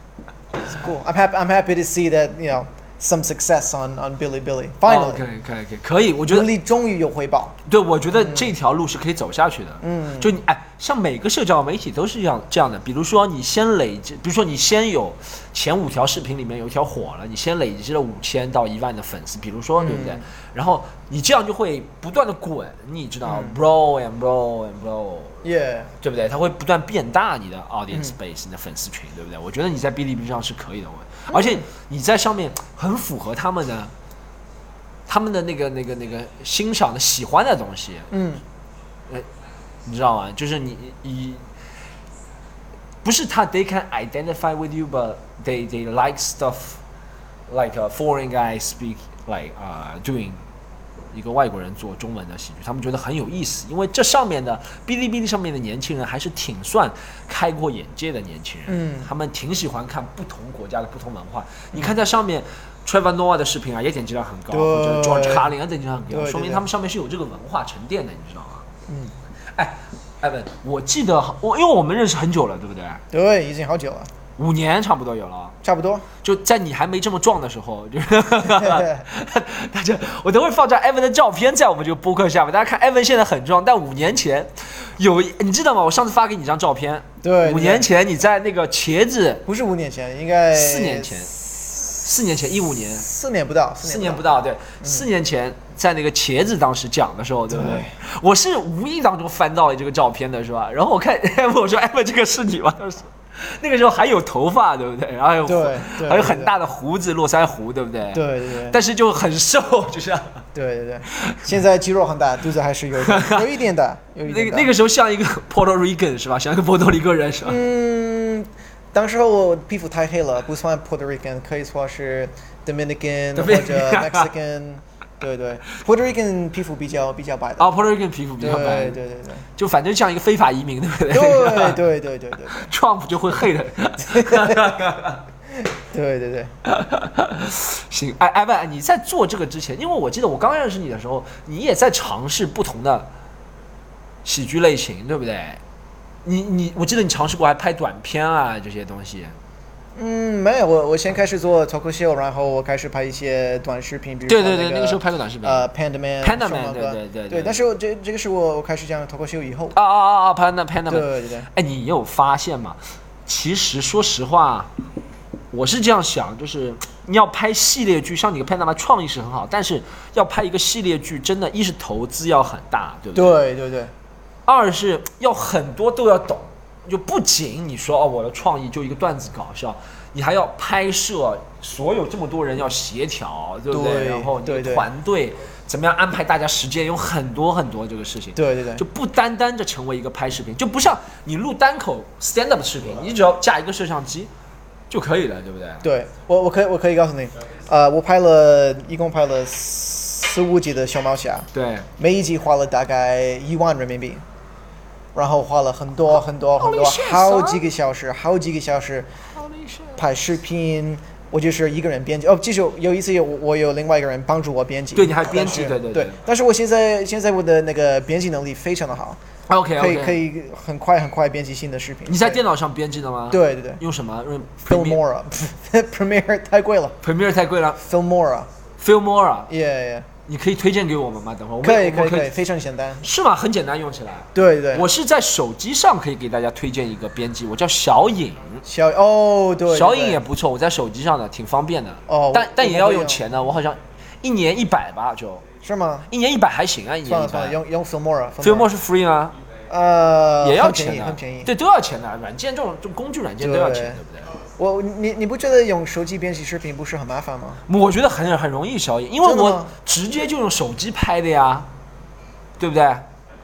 it's cool. I'm happy I'm happy to see that you know some success on on Billy Billy. 哦 Finally，、可以可以可以，可以，我觉努得，力终于有回报。对，我觉得这条路是可以走下去的。嗯就你哎，像每个社交媒体都是这样这样的，比如说你先累积，比如说你先有前五条视频里面有一条火了，你先累积了五千到一万的粉丝，比如说对不嗯对？然后你这样就会不断的滚，你知道、b 嗯 r o w and grow and grow， Yeah，对不对？它会不断变大你的 audience base，、你的粉丝群，对不对？我觉得你在哔哩哔哩上是可以的，我，而且你在上面很符合他们的。他们的那个、那个、那个欣赏的、喜欢的东西，嗯，你知道吗？就是你你不是他，they can identify with you, but they they like stuff like a foreign guy speak like 啊、doing 一个外国人做中文的喜剧，他们觉得很有意思，因为这上面的哔哩哔哩上面的年轻人还是挺算开阔眼界的年轻人，嗯他们挺喜欢看不同国家的不同文化。你看在上面 Trevor Noah 的视频啊，也点击量很高，对或者 George Carlin 也点击量很对高，对说明对他啊们上面是有这个文化沉淀的，你知道吗？嗯，哎，艾文，我记得我因为我们认识很久了，对不对？对，已经好久了，五年差不多有了，差不多。就在你还没这么壮的时候，就是 大家，我等会儿放张艾文的照片在我们这个播客下面，大家看艾文现在很壮，但五年前有一你记得吗？我上次发给你一张照片，对五对年前你在那个茄子，不是五年前，应该四年哎前四年前一五年，四年不到，四年年不到，对，四年前在那个茄子当时讲的时候，对不对？嗯对我是无意当中翻到了这个照片的，是吧？然后我看， 我说：“哎，这个是你吗？”他说：“那个时候还有头发，对不对？然后还有胡对对还有很大的胡子，络腮胡，对不对？对对对。但是就很瘦，就像对对对，现在肌肉很大，肚子还是有一 点有一点大，有一那点个大。那个时候像一个 Puerto Rican 是吧？像一个波多黎各人是吧？嗯，当时候我皮肤太黑了，不算 Puerto Rican，可以说是 Dominican 或 Dominican 者 Mexican。对对，Puerto Rican 皮肤比较比较白的。啊，Puerto Rican 皮肤比对较白，对对对就反正像一个非法移民，对不对？对对对对对对 Trump 就会 hate 对 对对，行，哎哎，不，你在做这个之前，因为我记得我刚认识你的时候，你也在尝试不同的喜剧类型，对不对？你你，我记得你尝试过还拍短片啊这些东西。嗯，没有，我我先开始做脱口秀，然后我开始拍一些短视频，比如对说对对，那那个时候拍过短视频。呃 Panda Man Panda 双 Man，盲对哥对对对对，但是我这这个是我我开始讲脱口秀以后，啊啊啊啊！拍那拍那对么，对对，哎，你有发现吗？其实说实话，我是这样想，就是你要拍系列剧，像你个拍那么创意是很好，但是要拍一个系列剧，真的，一是投资要很大，对不对？对对对。二是要很多都要懂，就不仅你说哦我的创意就一个段子搞笑，你还要拍摄，所有这么多人要协调，对不对然后你对的对团队怎么样安排大家时间，有很多很多这个事情。对对对就不单单的成为一个拍视频，就不像你录单口 stand up 视频，你只要架一个摄像机就可以了，对不对？对我，我可以，我可以告诉你，呃，我拍了一共拍了四五集的小猫侠，对，每一集花了大概一万人民币，然后花了很多很多很多 Holy shit, 好几个小时，好几个小时 Holy shit. 拍视频。我就是一个人编辑哦，其实有一次有我我有另外一个人帮助我编辑，对你还编辑但是对对对对但是我现在现在我的那个编辑能力非常的好， OK 可以可 OK，以很快很快编辑新的视频。你在对电脑上编辑的吗？，对对对用什么？用 Premiere ，Filmora Premiere 太贵了 Premiere 太贵了啊，Filmora，yeah ，Filmora， yeah，你可以推荐给我们吗？等会儿我们可以我可们以可可以，，非常简单。是吗？很简单用起来。对对，我是在手机上可以给大家推荐一个编辑，我叫小影，小哦对，对小影对也不错，我在手机上的挺方便的。哦但我但我也要会用用钱的，我好像一年一百吧，就是吗？一年一百还行啊，一年算一了算了，百。用用 Filmora，飞墨是 free 吗？呃啊也要很便钱宜的，很便宜。对，都要钱的。软件这种这种工具软件都要钱，对对不对？我你你不觉得用手机编辑视频不是很麻烦吗？我觉得很很容易消音，因为真的我吗直接就用手机拍的呀，对不对？